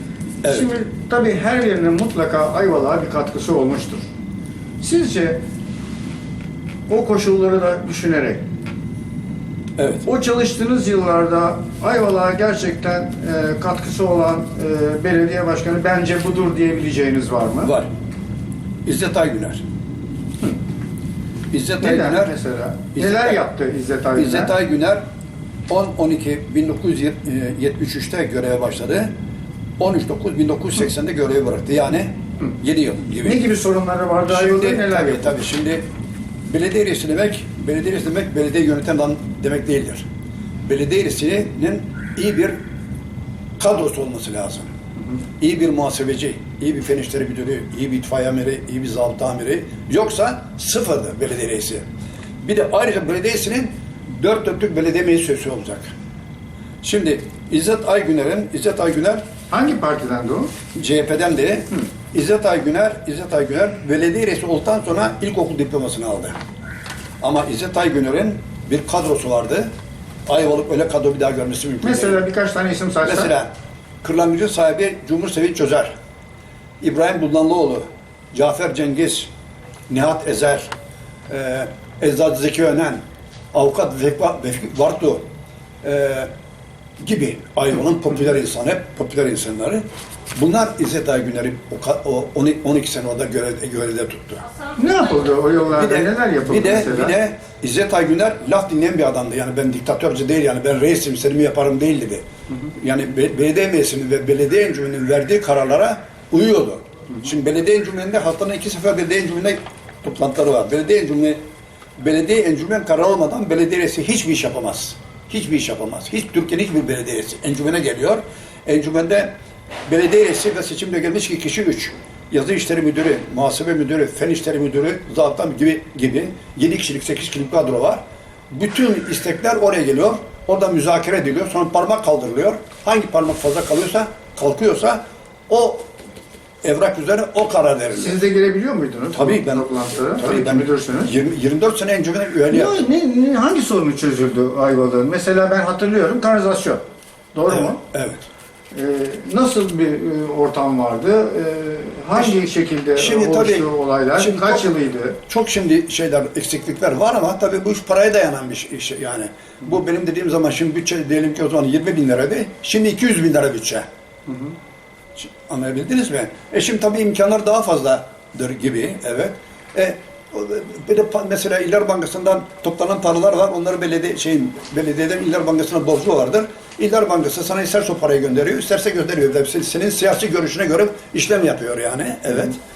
Evet. Şimdi tabii her birinin mutlaka Ayvalık'a bir katkısı olmuştur. Sizce o koşulları da düşünerek Evet. o çalıştığınız yıllarda Ayvalık'a gerçekten e, katkısı olan e, belediye başkanı bence budur diyebileceğiniz var mı? Var. İzzet Aygüner. İzzet Neden Aygüner, mesela? İzzet Neler yaptı İzzet Aygüner? İzzet Aygüner 10-12-1973'te göreve başladı. 13-9-1980'de görevi bıraktı. Yani 7 yıl gibi. Ne gibi sorunları vardı Ayvalık'ta Şimdi, neler tabii, yaptı? tabii şimdi belediye reisi demek, belediye reisi demek belediye yöneten adam demek değildir. Belediye reisinin iyi bir kadrosu olması lazım. İyi bir muhasebeci, iyi bir fen işleri müdürü, iyi bir itfaiye amiri, iyi bir zabıta amiri. Yoksa sıfırdır belediye reisi. Bir de ayrıca belediyesinin dört dörtlük belediye meclisi olacak. Şimdi İzzet Aygüner'in, İzzet Aygüner Hangi partidendi o? CHP'den de İzzet Aygüner, İzzet Aygüner belediye reisi olduktan sonra ilkokul diplomasını aldı. Ama İzzet Aygüner'in bir kadrosu vardı. Ayvalık öyle kadro bir daha görmesi mümkün değil. Mesela birkaç tane isim saysak. Mesela Kırlangıcın sahibi Cumhur Sevinç Çözer, İbrahim Buldanlıoğlu, Cafer Cengiz, Nihat Ezer, e, Eczacı Zeki Önen, Avukat Vefik Vartu e, gibi Ayvalık'ın popüler insanı, hep popüler insanları. Bunlar İzzet Aygüner'i o, o 12, 12 sene orada görevde, görevde tuttu. Ne yapıldı o yıllarda? neler yapıldı bir de, mesela? Bir de İzzet Aygüner laf dinleyen bir adamdı. Yani ben diktatörcü değil yani ben reisim istediğimi yaparım değil dedi. Yani be- belediye meclisinin ve belediye encümeninin verdiği kararlara uyuyordu. Şimdi belediye encümeninde haftanın iki sefer belediye encümeninde toplantıları var. Belediye encümeni belediye encümen karar olmadan belediye reisi hiçbir iş yapamaz. Hiçbir iş yapamaz. Hiç Türkiye'nin hiçbir belediyesi encümene geliyor. Encümende belediye reisi ve seçimde gelmiş ki kişi üç. Yazı işleri müdürü, muhasebe müdürü, fen işleri müdürü, zabıta gibi gibi 7 kişilik, 8 kişilik kadro var. Bütün istekler oraya geliyor. Orada müzakere ediliyor. Sonra parmak kaldırılıyor. Hangi parmak fazla kalıyorsa, kalkıyorsa o evrak üzerine o karar veriliyor. Siz de girebiliyor muydunuz? Tabii ben toplantılara? tabii ben müdürsünüz. 20, 24 sene encümen üyeliği yaptım. Ne, ne, ne- hangi sorunu çözüldü Ayvalık'ın? Mesela ben hatırlıyorum kanalizasyon. Doğru Evet, mu? evet. Ee, nasıl bir e, ortam vardı? Ee, hangi şekilde Şimdi oluştu tabii- olaylar? şimdi Kaç çok- yılıydı? Çok şimdi şeyler, eksiklikler var ama tabii bu iş paraya dayanan bir şey şey yani. Bu benim dediğim zaman şimdi bütçe diyelim ki o zaman 20 bin liraydı. Şimdi 200 bin lira bütçe. Anlayabildiniz mi? E şimdi tabii imkanlar daha fazladır gibi, evet. E, o- bir de mesela İller Bankası'ndan toplanan paralar var. Onları belediye şeyin belediyeden İller Bankası'na borcu vardır. İller Bankası sana isterse o parayı gönderiyor, isterse gönderiyor. Senin siyasi görüşüne göre işlem yapıyor yani. Evet.